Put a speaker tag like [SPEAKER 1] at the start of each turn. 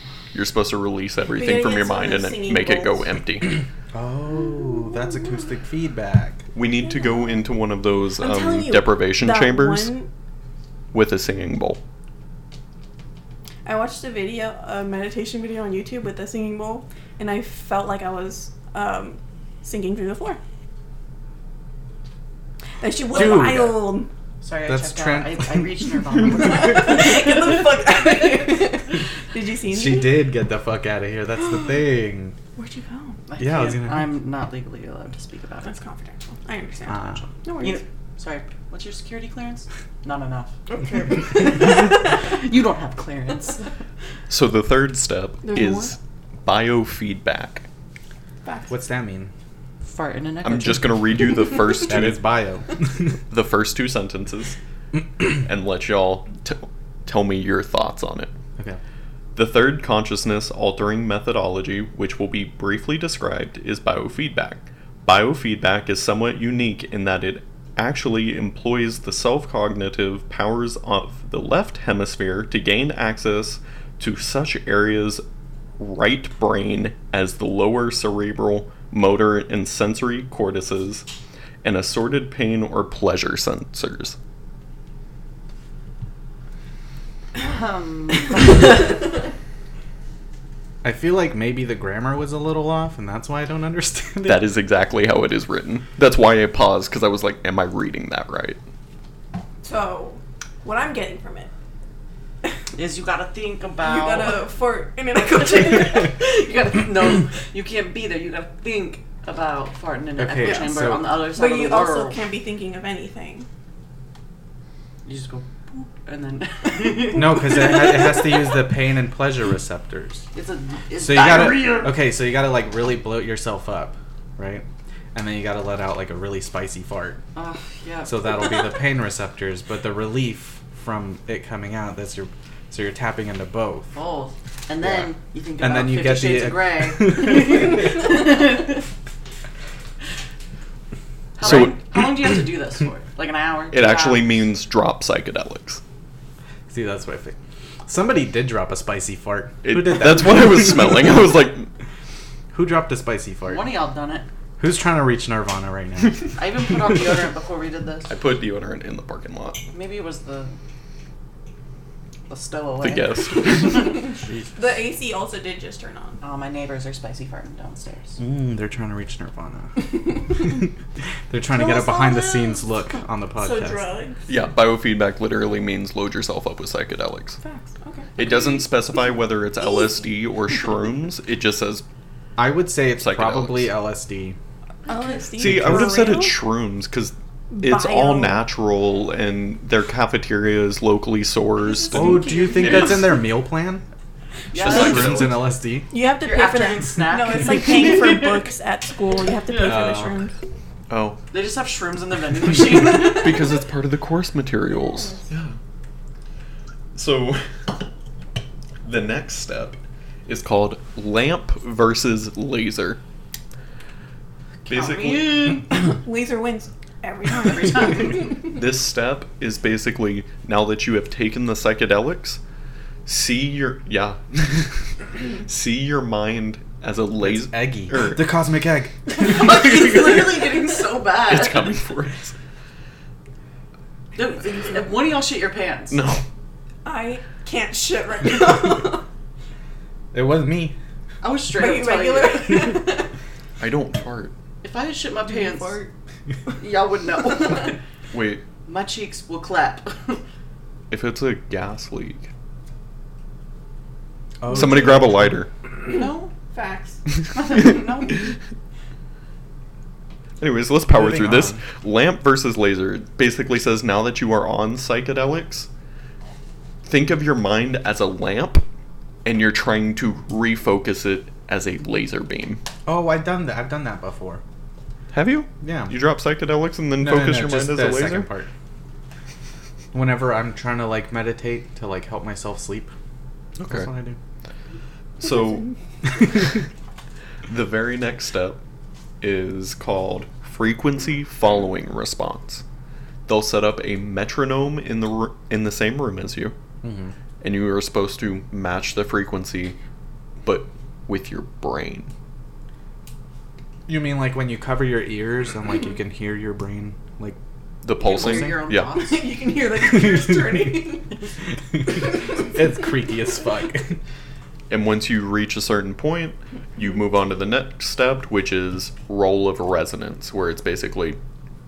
[SPEAKER 1] You're supposed to release
[SPEAKER 2] gotta
[SPEAKER 1] everything from
[SPEAKER 2] get
[SPEAKER 1] your
[SPEAKER 2] some
[SPEAKER 1] mind
[SPEAKER 2] of
[SPEAKER 1] and
[SPEAKER 2] the
[SPEAKER 1] it-
[SPEAKER 2] singing
[SPEAKER 1] make it go
[SPEAKER 2] bowls.
[SPEAKER 1] empty.
[SPEAKER 3] Oh, that's acoustic feedback.
[SPEAKER 1] We need to go into one of those
[SPEAKER 2] I'm
[SPEAKER 1] um,
[SPEAKER 2] telling you,
[SPEAKER 1] deprivation
[SPEAKER 2] that
[SPEAKER 1] chambers
[SPEAKER 2] one-
[SPEAKER 1] with a singing bowl.
[SPEAKER 2] I watched a video, a meditation video on YouTube with a singing bowl, and I felt like I was um, sinking through the floor. That shit was
[SPEAKER 3] Dude.
[SPEAKER 2] wild.
[SPEAKER 4] Sorry, I
[SPEAKER 3] That's
[SPEAKER 4] checked
[SPEAKER 3] Trent.
[SPEAKER 4] out. I, I reached Nirvana.
[SPEAKER 2] Get the fuck out of here. Did you see anything?
[SPEAKER 3] She did get the fuck out of here. That's the thing.
[SPEAKER 2] Where'd you go?
[SPEAKER 4] I
[SPEAKER 3] Yeah, I was
[SPEAKER 4] can't-
[SPEAKER 3] gonna-
[SPEAKER 4] I'm not legally allowed to speak about it.
[SPEAKER 2] That's confidential. I understand.
[SPEAKER 3] Ah.
[SPEAKER 2] no
[SPEAKER 4] You
[SPEAKER 2] worries.
[SPEAKER 4] know- sorry, what's your security clearance? Not enough.
[SPEAKER 2] Okay.
[SPEAKER 4] you don't have clearance.
[SPEAKER 1] So the third step
[SPEAKER 2] There's
[SPEAKER 1] is biofeedback.
[SPEAKER 2] Facts.
[SPEAKER 3] What's that mean?
[SPEAKER 4] Fart in an echo
[SPEAKER 1] I'm just
[SPEAKER 4] chamber.
[SPEAKER 1] gonna read you the first
[SPEAKER 3] That
[SPEAKER 1] two
[SPEAKER 3] is bio.
[SPEAKER 1] the first two sentences and let y'all t- tell me your thoughts on it.
[SPEAKER 3] okay.
[SPEAKER 1] The third consciousness altering methodology, which will be briefly described, is biofeedback. Biofeedback is somewhat unique in that it actually employs the self cognitive powers of the left hemisphere to gain access to such areas right brain as the lower cerebral, motor, and sensory cortices, and assorted pain or pleasure sensors.
[SPEAKER 4] Um,
[SPEAKER 3] I feel like maybe the grammar was a little off, and that's why I don't understand it.
[SPEAKER 1] That is exactly how it is written. That's why I paused, because I was like, am I reading that right?
[SPEAKER 2] So, what I'm getting from it,
[SPEAKER 4] is you gotta think about.
[SPEAKER 3] Oh.
[SPEAKER 2] you gotta fart in an echo chamber.
[SPEAKER 4] you gotta no, you can't be there. You gotta think about farting in an
[SPEAKER 3] Okay,
[SPEAKER 4] echo chamber
[SPEAKER 3] so-
[SPEAKER 4] on the other
[SPEAKER 2] but
[SPEAKER 4] side of the
[SPEAKER 2] you
[SPEAKER 4] world.
[SPEAKER 2] also can't be thinking of anything.
[SPEAKER 4] You just go boop, and then
[SPEAKER 3] no, because it, ha- it has to use the pain and pleasure receptors.
[SPEAKER 4] It's a it's
[SPEAKER 3] So you gotta
[SPEAKER 4] diarrhea.
[SPEAKER 3] okay. So you gotta like really bloat yourself up, right? And then you gotta let out like a really spicy fart.
[SPEAKER 4] Ugh, yeah.
[SPEAKER 3] So that'll be the pain receptors, but the relief from it coming out. That's your so you're tapping into both.
[SPEAKER 4] both, and then
[SPEAKER 3] Yeah.
[SPEAKER 4] you think about
[SPEAKER 3] And then you
[SPEAKER 4] Fifty Shades
[SPEAKER 3] get the- uh,
[SPEAKER 4] of Grey. how,
[SPEAKER 1] So-
[SPEAKER 4] long, how long do you have to do this for? Like an hour?
[SPEAKER 1] It
[SPEAKER 4] Two
[SPEAKER 1] actually
[SPEAKER 4] hours?
[SPEAKER 1] means drop psychedelics.
[SPEAKER 3] See, that's what I think. Somebody did drop a spicy fart.
[SPEAKER 1] It-
[SPEAKER 3] Who did that?
[SPEAKER 1] That's what I was smelling. I was like,
[SPEAKER 3] Who dropped a spicy fart?
[SPEAKER 4] One of y'all done it.
[SPEAKER 3] Who's trying to reach Nirvana right now?
[SPEAKER 4] I even put on deodorant before we did this.
[SPEAKER 1] I put deodorant in the parking lot.
[SPEAKER 4] Maybe it was the the stowaway.
[SPEAKER 1] The guest.
[SPEAKER 2] The AC also did just turn on.
[SPEAKER 4] oh, my neighbors are spicy farting downstairs.
[SPEAKER 3] Mm, they're trying to reach Nirvana. they're trying to get a
[SPEAKER 4] us all
[SPEAKER 3] behind the
[SPEAKER 4] now.
[SPEAKER 3] scenes look on the podcast.
[SPEAKER 2] So drugs.
[SPEAKER 1] yeah, biofeedback literally means load yourself up with psychedelics.
[SPEAKER 2] Facts. Okay.
[SPEAKER 1] It doesn't specify whether it's LSD or shrooms. It just says.
[SPEAKER 3] I would say it's
[SPEAKER 1] Psychedelics.
[SPEAKER 3] probably LSD.
[SPEAKER 2] LSD.
[SPEAKER 1] See, I would have said
[SPEAKER 2] for real?
[SPEAKER 1] it's shrooms because it's all
[SPEAKER 2] Bio.
[SPEAKER 1] natural and their cafeteria is locally sourced.
[SPEAKER 3] Oh,
[SPEAKER 1] And
[SPEAKER 3] do you think
[SPEAKER 1] It
[SPEAKER 3] that's
[SPEAKER 1] is.
[SPEAKER 3] in their meal plan?
[SPEAKER 4] Yeah,
[SPEAKER 1] Just
[SPEAKER 3] Like
[SPEAKER 1] like
[SPEAKER 3] shrooms
[SPEAKER 1] really?
[SPEAKER 3] and LSD.
[SPEAKER 2] You have to
[SPEAKER 4] Your
[SPEAKER 2] pay for
[SPEAKER 4] afternoon
[SPEAKER 2] them.
[SPEAKER 4] snack.
[SPEAKER 2] No, it's like paying for books at school. You have to pay
[SPEAKER 3] Yeah.
[SPEAKER 2] for the shrooms.
[SPEAKER 1] oh,
[SPEAKER 4] they just have shrooms in the vending machine.
[SPEAKER 1] because it's part of the course materials. Yeah. So the next step is called lamp versus laser. Basically,
[SPEAKER 2] Laser wins every time.
[SPEAKER 4] Every time.
[SPEAKER 1] this step is basically now that you have taken the psychedelics, see your yeah, see your mind as a laser.
[SPEAKER 3] It's eggy.
[SPEAKER 1] er,
[SPEAKER 3] The cosmic egg.
[SPEAKER 4] it's literally getting so bad.
[SPEAKER 1] it's coming for us.
[SPEAKER 4] Dude, if one of y'all shit your pants.
[SPEAKER 1] No,
[SPEAKER 2] I can't shit right now.
[SPEAKER 3] It was me.
[SPEAKER 4] I was straight
[SPEAKER 2] Are
[SPEAKER 4] up
[SPEAKER 2] you
[SPEAKER 4] telling you.
[SPEAKER 2] regular?
[SPEAKER 1] I don't fart.
[SPEAKER 4] If I had shit my pants,
[SPEAKER 2] fart?
[SPEAKER 4] y'all would know.
[SPEAKER 1] Wait,
[SPEAKER 4] my cheeks will clap.
[SPEAKER 1] if it's a gas leak,
[SPEAKER 3] Oh,
[SPEAKER 1] somebody grab a lighter.
[SPEAKER 4] no?
[SPEAKER 2] Facts.
[SPEAKER 4] No.
[SPEAKER 1] Anyways, let's power
[SPEAKER 3] Moving
[SPEAKER 1] through this.
[SPEAKER 3] on.
[SPEAKER 1] Lamp versus laser basically says now that you are on psychedelics, think of your mind as a lamp and you're trying to refocus it as a laser beam.
[SPEAKER 3] Oh, I've done that. I've done that before.
[SPEAKER 1] Have you?
[SPEAKER 3] Yeah.
[SPEAKER 1] You drop psychedelics and then
[SPEAKER 3] No, no,
[SPEAKER 1] focus
[SPEAKER 3] no,
[SPEAKER 1] your
[SPEAKER 3] just
[SPEAKER 1] mind as
[SPEAKER 3] the
[SPEAKER 1] a laser?
[SPEAKER 3] second part. Whenever I'm trying to like meditate to like help myself sleep, that's what I
[SPEAKER 1] Okay.
[SPEAKER 3] do.
[SPEAKER 1] So the very next step is called frequency following response. They'll set up a metronome in the r- in the same room as you.
[SPEAKER 3] Mhm.
[SPEAKER 1] and you are supposed to match the frequency, but with your brain.
[SPEAKER 3] You mean like when you cover your ears and like you can hear your brain like
[SPEAKER 1] The pulsing,
[SPEAKER 4] your own
[SPEAKER 1] yeah.
[SPEAKER 4] thoughts.
[SPEAKER 2] you can hear the gears turning.
[SPEAKER 3] it's creepy as fuck.
[SPEAKER 1] And once you reach a certain point, you move on to the next step, which is roll of resonance, where it's basically